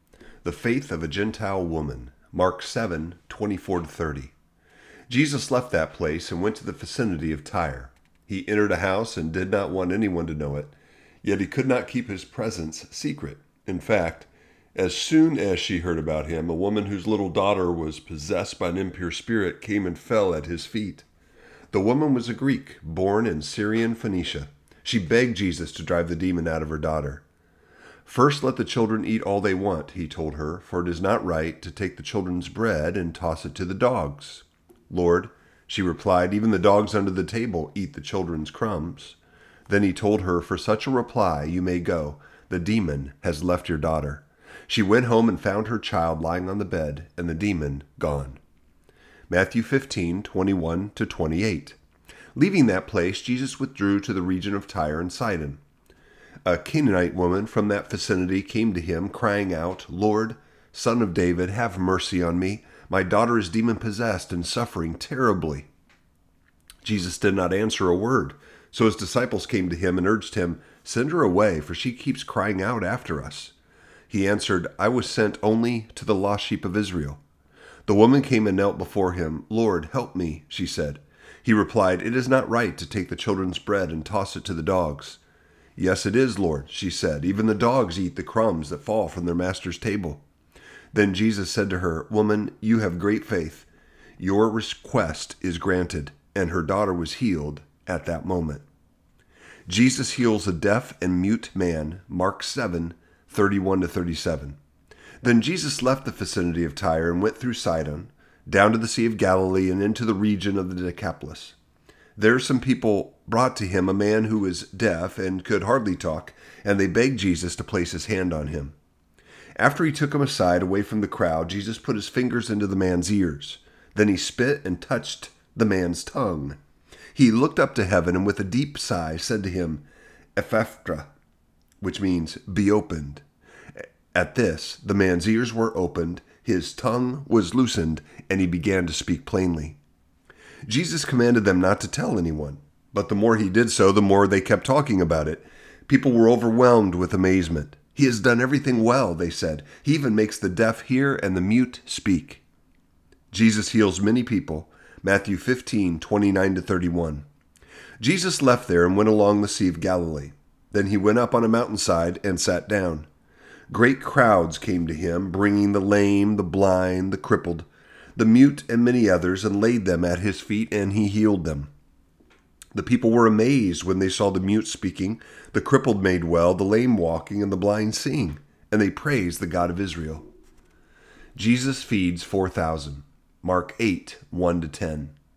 The Faith of a Gentile Woman, Mark 7 24 30. Jesus left that place and went to the vicinity of Tyre. He entered a house and did not want anyone to know it, yet he could not keep his presence secret. In fact, as soon as she heard about him, a woman whose little daughter was possessed by an impure spirit came and fell at his feet. The woman was a Greek, born in Syrian Phoenicia. She begged Jesus to drive the demon out of her daughter. First, let the children eat all they want, he told her, for it is not right to take the children's bread and toss it to the dogs. Lord, she replied, even the dogs under the table eat the children's crumbs. Then he told her, For such a reply you may go. The demon has left your daughter. She went home and found her child lying on the bed, and the demon gone. Matthew 15, 21 to 28. Leaving that place, Jesus withdrew to the region of Tyre and Sidon. A Canaanite woman from that vicinity came to him, crying out, Lord, Son of David, have mercy on me. My daughter is demon possessed and suffering terribly. Jesus did not answer a word. So his disciples came to him and urged him, Send her away, for she keeps crying out after us. He answered, I was sent only to the lost sheep of Israel. The woman came and knelt before him. Lord, help me, she said. He replied, It is not right to take the children's bread and toss it to the dogs. Yes, it is, Lord, she said. Even the dogs eat the crumbs that fall from their master's table. Then Jesus said to her, Woman, you have great faith. Your request is granted. And her daughter was healed at that moment. Jesus heals a deaf and mute man, Mark 7 31 to 37. Then Jesus left the vicinity of Tyre and went through Sidon, down to the Sea of Galilee, and into the region of the Decapolis. There some people brought to him a man who was deaf and could hardly talk, and they begged Jesus to place his hand on him. After he took him aside away from the crowd, Jesus put his fingers into the man's ears. Then he spit and touched the man's tongue. He looked up to heaven and with a deep sigh said to him, Ephphatha, which means be opened. At this, the man's ears were opened, his tongue was loosened, and he began to speak plainly. Jesus commanded them not to tell anyone, but the more he did so, the more they kept talking about it. People were overwhelmed with amazement. He has done everything well, they said. He even makes the deaf hear and the mute speak. Jesus heals many people. Matthew 15, 29 to 31. Jesus left there and went along the Sea of Galilee. Then he went up on a mountainside and sat down. Great crowds came to him, bringing the lame, the blind, the crippled, the mute, and many others, and laid them at his feet, and he healed them. The people were amazed when they saw the mute speaking, the crippled made well, the lame walking, and the blind seeing, and they praised the God of Israel. Jesus feeds 4,000. Mark 8, 1 to 10.